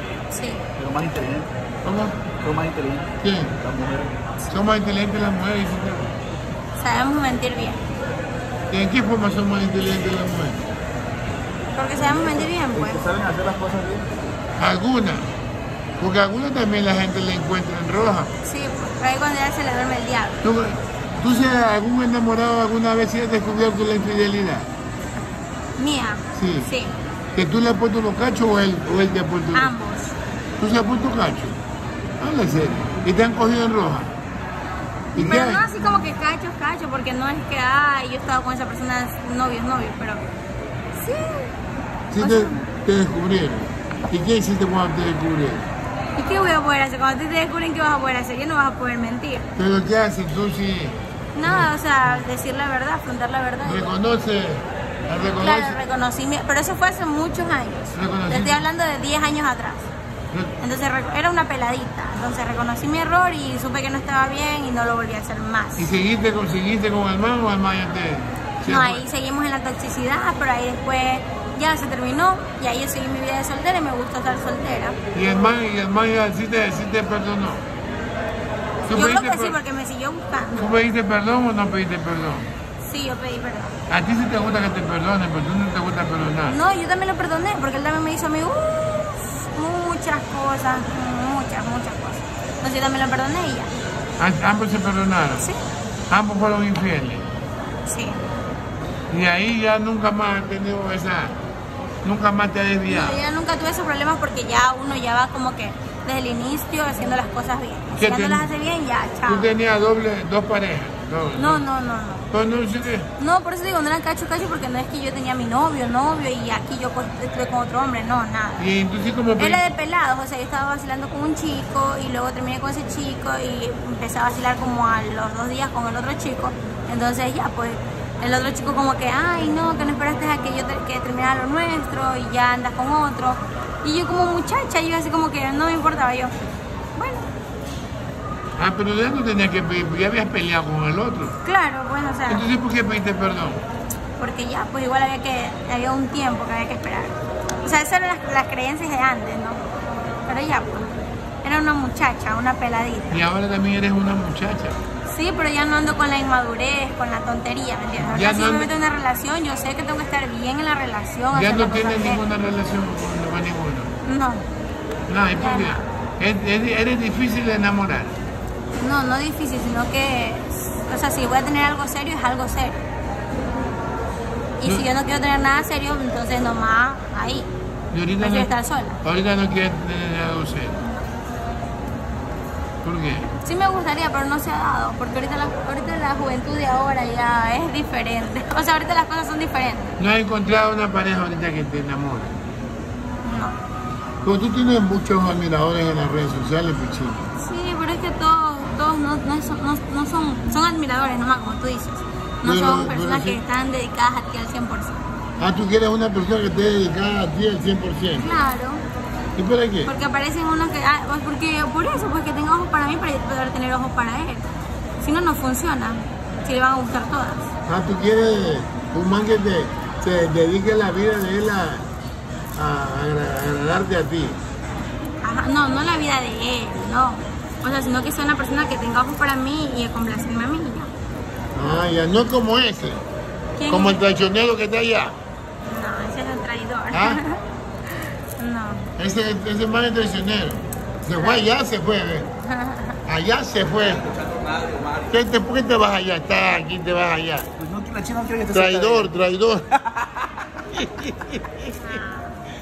Sí. Pero más inteligente, ¿Cómo? son más inteligentes ¿Quién? las mujeres. Son más inteligentes las mujeres. Sabemos mentir bien. ¿Y ¿En qué forma son más inteligentes las mujeres? Porque sabemos mentir bien, pues. Saben hacer las cosas bien. Algunas. Porque algunas también la gente le encuentra en roja. Sí. Pero ahí cuando ya se le duerme el diablo. ¿Tú, tú si algún enamorado alguna vez si has descubierto la infidelidad? Mía. Sí. Sí. ¿Que tú le has puesto los cachos o él, o él te ha puesto los Ambos. ¿Tú se has puesto cachos? Habla en serio. ¿Y te han cogido en roja? ¿Y qué Pero hay? no así como que cacho, cacho, porque no es que, ay, yo he estado con esa persona novios, novios, pero sí. Sí o te, te descubrieron. ¿Y qué hiciste cuando te descubrieron? ¿Y qué voy a poder hacer? Cuando te descubren, ¿qué vas a poder hacer? Ya no vas a poder mentir. ¿Pero qué haces tú si Nada, o sea, decir la verdad, afrontar la verdad. reconoce, reconoce, Claro, reconocimiento, pero eso fue hace muchos años. Te estoy hablando de 10 años atrás. Entonces era una peladita. Entonces reconocí mi error y supe que no estaba bien y no lo volví a hacer más. ¿Y seguiste con, seguiste con el man o el man ya te... No, ahí seguimos en la toxicidad, pero ahí después ya se terminó y ahí seguí mi vida de soltera y me gusta estar soltera. Y el man, y el man sí te, sí te perdonó. ¿Tú Yo creo que sí, porque me siguió buscando. ¿Tú pediste perdón o no pediste perdón? Sí, yo pedí perdón. A ti sí te gusta que te perdonen, pero tú no te gusta perdonar. No, yo también lo perdoné, porque él también me hizo a mí uh, muchas cosas, muchas, muchas cosas. Entonces yo también lo perdoné y ya. Am- Ambos se perdonaron. Sí, Ambos fueron infieles. Sí. Y ahí ya nunca más has tenido esa, nunca más te has desviado. No, yo nunca tuve esos problemas porque ya uno ya va como que desde el inicio haciendo las cosas bien. Si ¿Qué ya no las hace bien, ya, chao. Tú tenías doble, dos parejas. No, no, no, no. Pues no sé qué. No, por eso digo, no era cacho cacho porque no es que yo tenía mi novio, novio y aquí yo estuve con otro hombre, no, nada. Y entonces como... Era de pelados, o sea, yo estaba vacilando con un chico y luego terminé con ese chico y empecé a vacilar como a los dos días con el otro chico. Entonces ya, pues, el otro chico como que, ay, no, que no esperaste a que yo te- que terminara lo nuestro y ya andas con otro. Y yo como muchacha, yo así como que no me importaba yo. Bueno, Ah, pero ya no tenías que pedir, ya habías peleado con el otro. claro, bueno, o sea, Entonces, ¿por qué pediste perdón? porque ya, pues igual había que, había un tiempo que había que esperar. O sea, esas eran las, las creencias de antes, ¿no? Pero ya, pues, era una muchacha, una peladita. Y ahora también eres una muchacha. Sí, pero ya no ando con la inmadurez, con la tontería, ¿me entiendes? Ya si no yo me meto en una relación, yo sé que tengo que estar bien en la relación. Ya no tienes ninguna relación con, con ninguno. No, No. Es- es- eres difícil de enamorar. no, no difícil, sino que, o sea, si voy a tener algo serio, es algo serio. Y No. si yo no quiero tener nada serio, entonces nomás ahí. Y ahorita no, estar sola. ahorita no quieres tener algo serio. ¿Por qué? Sí me gustaría, pero no se ha dado, porque ahorita la, ahorita la juventud de ahora ya es diferente. O sea, ahorita las cosas son diferentes. No has encontrado una pareja ahorita que te enamore. No. Como tú tienes muchos admiradores en las redes sociales, Pichín. Sí, pero es que todos, todos no, no, son, no, no son, son admiradores nomás, como tú dices. No Pero- son pero personas sí. que están dedicadas a ti al 100%. Ah, tú quieres una persona que esté dedicada a ti al 100%. Claro, ¿Y por qué? porque aparecen unos que, ah, pues porque por eso, pues que tenga ojos para mí para poder tener ojos para él. Si no, no funciona. Si le van a gustar todas. Ah, tú quieres un man que te, se dedique la vida de él a, a agra- agradarte a ti. Ajá, no, no la vida de él, no. O sea, sino que sea una persona que tenga ojos para mí y complacerme a mí. Ah, ya, no como ese, ¿Quién como el traicionero que está allá. No, ese es el traidor. ¿Ah? no. Ese, ese man es traicionero. Se fue allá, se fue. ve. Allá se fue. ¿Qué te, ¿Por qué te vas allá? Está aquí, te vas allá. Pues no, la china no quiere que de Traidor, traidor.